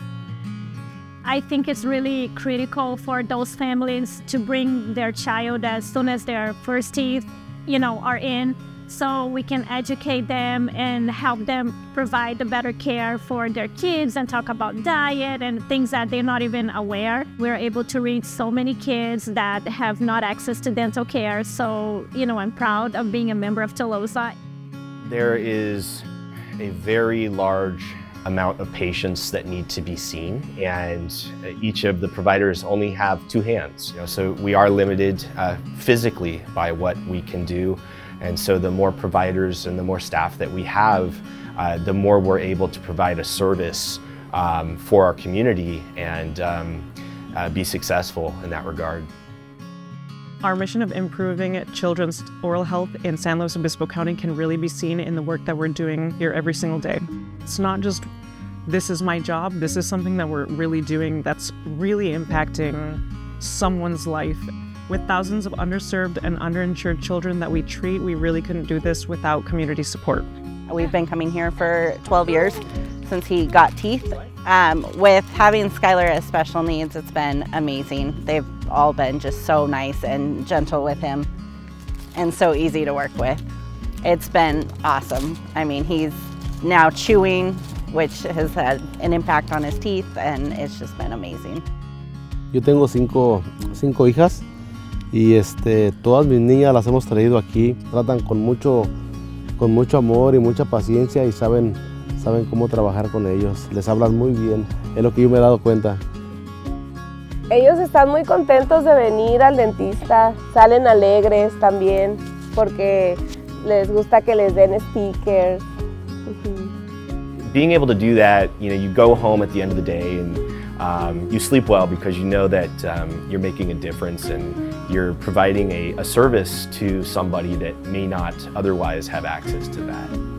I think it's really critical for those families to bring their child as soon as their first teeth, you know, are in, so we can educate them and help them provide the better care for their kids and talk about diet and things that they're not even aware. We're able to reach so many kids that have not access to dental care. So, you know, I'm proud of being a member of Tolosa. There is a very large amount of patients that need to be seen and each of the providers only have two hands. You know, so we are limited uh, physically by what we can do and so the more providers and the more staff that we have, uh, the more we're able to provide a service um, for our community and um, uh, be successful in that regard. Our mission of improving children's oral health in San Luis Obispo County can really be seen in the work that we're doing here every single day. It's not just this is my job, this is something that we're really doing that's really impacting someone's life. With thousands of underserved and underinsured children that we treat, we really couldn't do this without community support. We've been coming here for 12 years since he got teeth. Um, with having Skylar as special needs, it's been amazing. They've all been just so nice and gentle with him and so easy to work with. It's been awesome. I mean, he's now chewing, which has had an impact on his teeth, and it's just been amazing. Yo tengo cinco, cinco hijas y este, todas mis niñas las hemos traído aquí. Tratan con mucho, con mucho amor y mucha paciencia y saben, saben cómo trabajar con ellos. Les hablan muy bien, es lo que yo me he dado cuenta. Ellos están muy contentos de venir al dentista, salen alegres también porque les gusta que les den stickers. Being able to do that, you know, you go home at the end of the day and um, you sleep well because you know that um, you're making a difference and you're providing a, a service to somebody that may not otherwise have access to that.